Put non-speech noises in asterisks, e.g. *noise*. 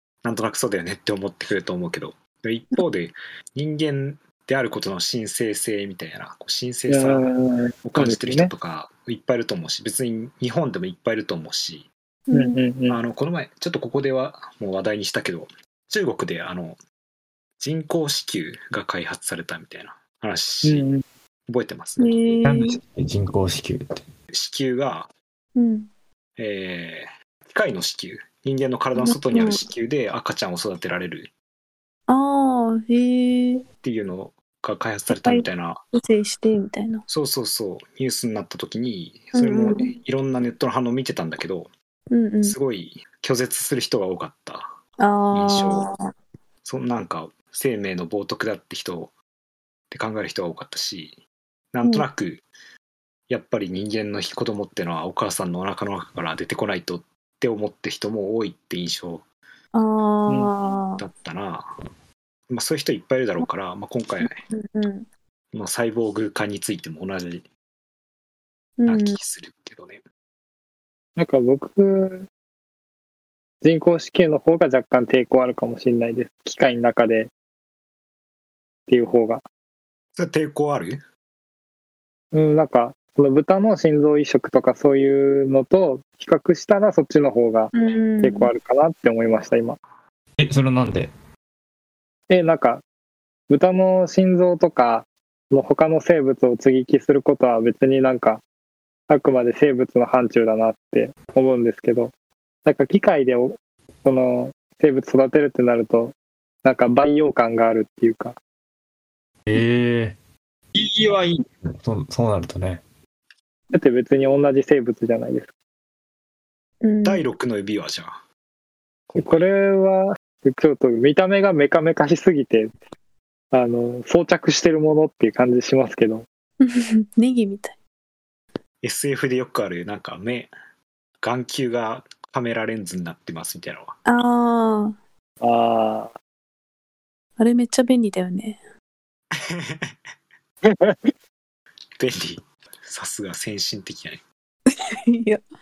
なんとなくそうだよねって思ってくれると思うけどで一方で人間であることの神聖性みたいなこう神聖さうんを感じてる人とかいっぱいいると思うし別に日本でもいっぱいいると思うしうんうんうんうんあのこの前ちょっとここではもう話題にしたけど中国であの人工子宮が開発されたみたいな話、うん覚えてます、へ何でーしたっけ人工子宮って子宮が、うんえー機械の子宮人間の体の外にある子宮で赤ちゃんを育てられるああへえっていうのが開発されたみたいな、個性してみたいなそうそうそうニュースになった時にそれうんもうんうんいろんなネットの反応見てたんだけど、うんうんすごい拒絶する人が多かった印あ象あそんなんか生命の冒涜だって人って考える人が多かったしなんとなくやっぱり人間の子供ってのはお母さんのお腹の中から出てこないとって思って人も多いって印象ああだったな、まあ、そういう人いっぱいいるだろうから、まあ、今回うんのサイボーグ化についても同じうんうなん気するけどね。なんか僕、人工子宮の方が若干抵抗あるかもしれないです。機械の中で。っていう方が。それ抵抗あるうん、なんか、その豚の心臓移植とかそういうのと比較したらそっちの方がうん抵抗あるかなって思いました、今。えそれはなんでえ、なんか、豚の心臓とか、その他の生物を接ぎ木することは別になんか、あくまで生物の範疇だなって思うんですけど、なんか機械でお、その、生物育てるってなると、なんか培養感があるっていうか、ええいいはいいそうそうなるとねだって別に同じ生物じゃないですか。うん第6の指はじゃあでこれは、ちょっと見た目がメカメカしすぎて、あの、装着してるものっていう感じしますけど、ネギみたい SF でよくあるなんか目眼球がカメラレンズになってますみたいな *laughs* のはああああ、あれめっちゃ便利だよね便利さすが先進的やね *laughs* いや